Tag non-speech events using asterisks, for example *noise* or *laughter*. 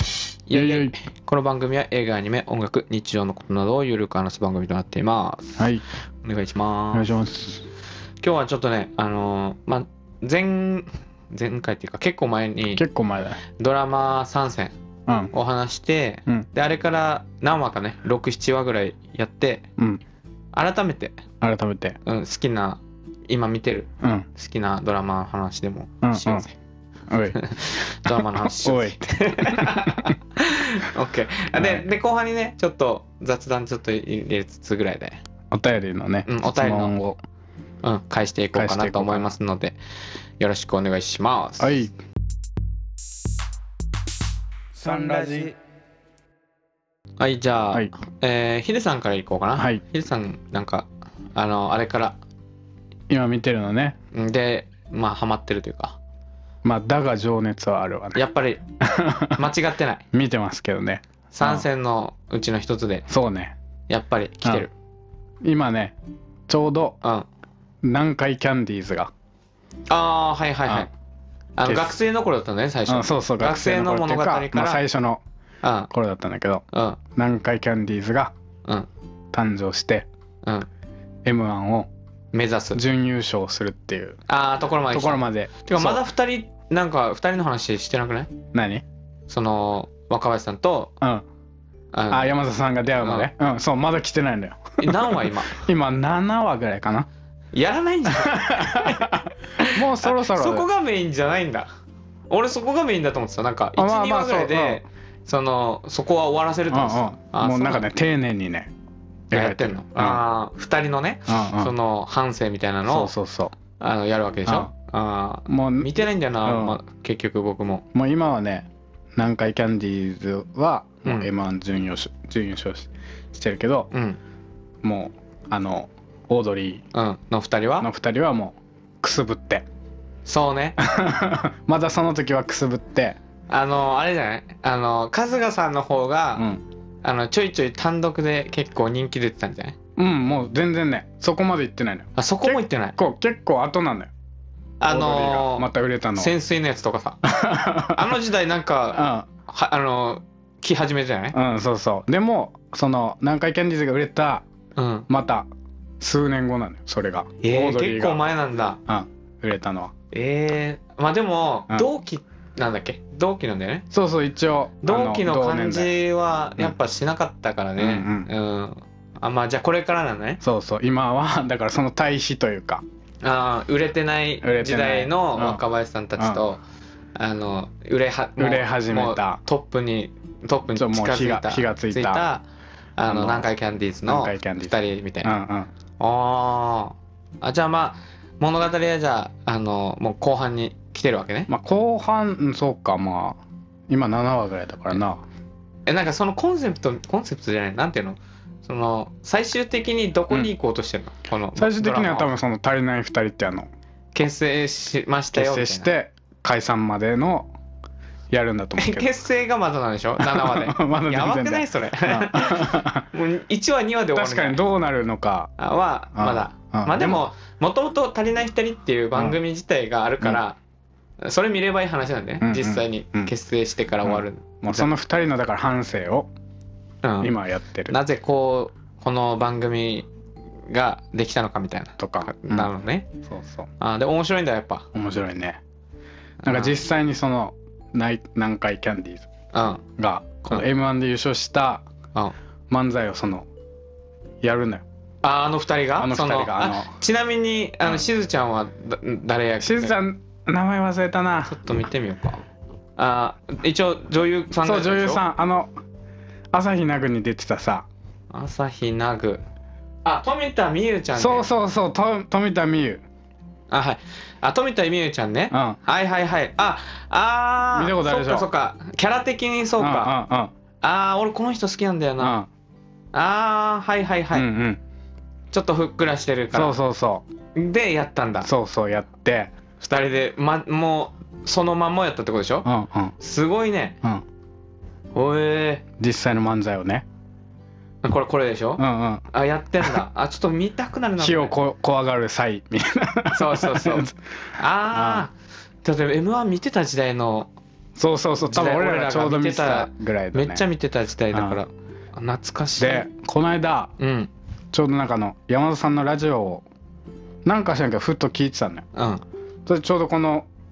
いやいやいやいこの番組は映画、アニメ、音楽、日常のことなどをゆるく話す番組となっています。やはい、お願いしおま願いす。します。今日はちょっとね、あのーまあ、前、前回っていうか結構前に結構前だね。ドラマ参戦うん、を話して、うんで、あれから何話かね、6、7話ぐらいやって、うん、改めて、改めて。うん、好きな、今見てるうん、好きなドラマの話でもうん、うんしようぜ。*laughs* おい、ドラマの話しよう *laughs* おぜい。 *laughs* オッケーはでいで後半にねちょっと雑談ちょっと入れつつぐらいで、お便りのね、うん、お便り質問の、を。うん、返していこうかなと思いますのでよろしくお願いしますはい、サンラジはいじゃあ、はい、えーヒデさんからいこうかな、はいヒデさんなんかあのあれから今見てるのね。うんでまあハマってるというかまあ、だが情熱はあるわね。やっぱ *laughs* り間違ってない見てますけどね。参戦のうちの一つでそうね。やっぱり来てる今ね、ちょうどうんあ南海キャンディーズが。あーはいはいはいうんあのです学生の頃だったのね最うん、初そうそう、学生の頃っていう物語からまあ、最初のうん頃だったんだけど、うん南海キャンディーズがうん誕生して、うん M1 を目指す準優勝するっていうああところまでと来たころまで。てかまだそう二人なんか二人の話してなくない何その若林さんとうん。あのあ山田さんが出会うまで、うんそうまだ来てないんだよえ何話今今7話ぐらい *laughs* かなやらないんじゃないもうそ *laughs* ろそろそこがメインじゃないんだ俺そこがメインだと思ってたなんかあまあ12話ぐらいまあでそのそこは終わらせると思ってたうんうあん、もうなんそかね丁寧にねやってんのあああ2人のねうんうんその反省みたいなのそをうそうそあのやるわけでしょあうもうー見てないんだよなうんまあ結局僕ももう今はね南海キャンディーズはもううん M1 準優勝,、準優勝ししてるけどうんもうあのオードリうんの2人ーのは2人はもうくすぶってそうね *laughs* まだその時はくすぶって、あのあれじゃないあの春日さんの方うがん、あのちょいちょい単独で結構人気出てたんじゃないうんもう全然ねそこまで行ってないのよあそこも行ってないこう結構後なんだよあオードリーのがまた売れたの *laughs* 潜水のやつとかさあの時代なんかはあの来始めじゃないうん、うん、そうそうでもその南海キャンディーズが売れたうん、また数年後なのよそれが、えオー、ードリー結が構前なんだうん、売れたのはえー、まあでも、うん同期なんだっけ同期なんだよねそうそう一応同期のあ感同年代じはやっぱしなかったからねうんうん、あまあじゃあこれからなんだねそうそう今は *laughs* だからその対比というかあー売れてない売れてない時代のうん若林さんたちと、あの売れはもう売れ始めたもうトップにトップに近づいたそうもう火が火がついたああのの南海キャンディーズの南海キャンディー2人みたいうんうな、んあーあじゃあまあ物語はじゃああのもう後半に来てるわけねまあ後半うんそうかまあ今7話ぐらいだからなえなんかそのコンセプトコンセプトじゃないなんていうのその最終的にどこに行こうとしてるの、この最終的にはド多ラマ分その「足りない2人」ってあの結成しましたよ結みたいな成して解散までのやるんだと思うけど結成がまだなんでし *laughs* ょ7話でまだ全然だやよばくないそれうんもう1話2話で終わるん *laughs* 確じゃかないにどうなるのかあはうんまだうんまあでももともと「足りない2人」っていう番組自体があるから、それ見ればいい話なんで、ねうんうん実際に結成してから終わる、もうその2人のだから反省をうん今やってるなぜこうこの番組ができたのかみたいなとか、うんなのね、そうそうあで面白いんだやっぱ面白いねなんか実際にその内南海キャンディーズうんうんがこのうん m 1で優勝したあ漫才をそのやるのよあの二人があの二人がそあのあちなみにあの、うんしずちゃんはだ誰やっけしずちゃん名前忘れたなちょっと見てみようかあ一応女優さんそう女優んさんあの朝日奈に出てたさ朝日奈具あ富田美優ちゃんねそうそうそうと富田美優あはいあ富田美優ちゃんね、うんうんはいはいはいああー見たことあるでしょそっかそっかキャラ的にそうか、ああ俺この人好きなんだようんうんうな、んああはいはいはい、うんうんちょっとふっくらしてるかそらうそうそでやったんだうそうそうやって二人で、ま、もうそのまんまやったってことでしょ、うんうんすごいねうんほえ実際の漫才をねー、これこれでしょ、うんうんあやってんだあちょっと見たくなるな火をここ怖がる際みたいれそうそう *laughs* そうあああだって m 1見てた時代のそうそうそう多分俺らがちょうど見てたぐらいだめねっちゃ見てた時代だから、あ懐かしいでこの間うんちょうどなんかあの山田さんのラジオをなんか知らんけどふっと聞いてたのようんそれでちょうどこの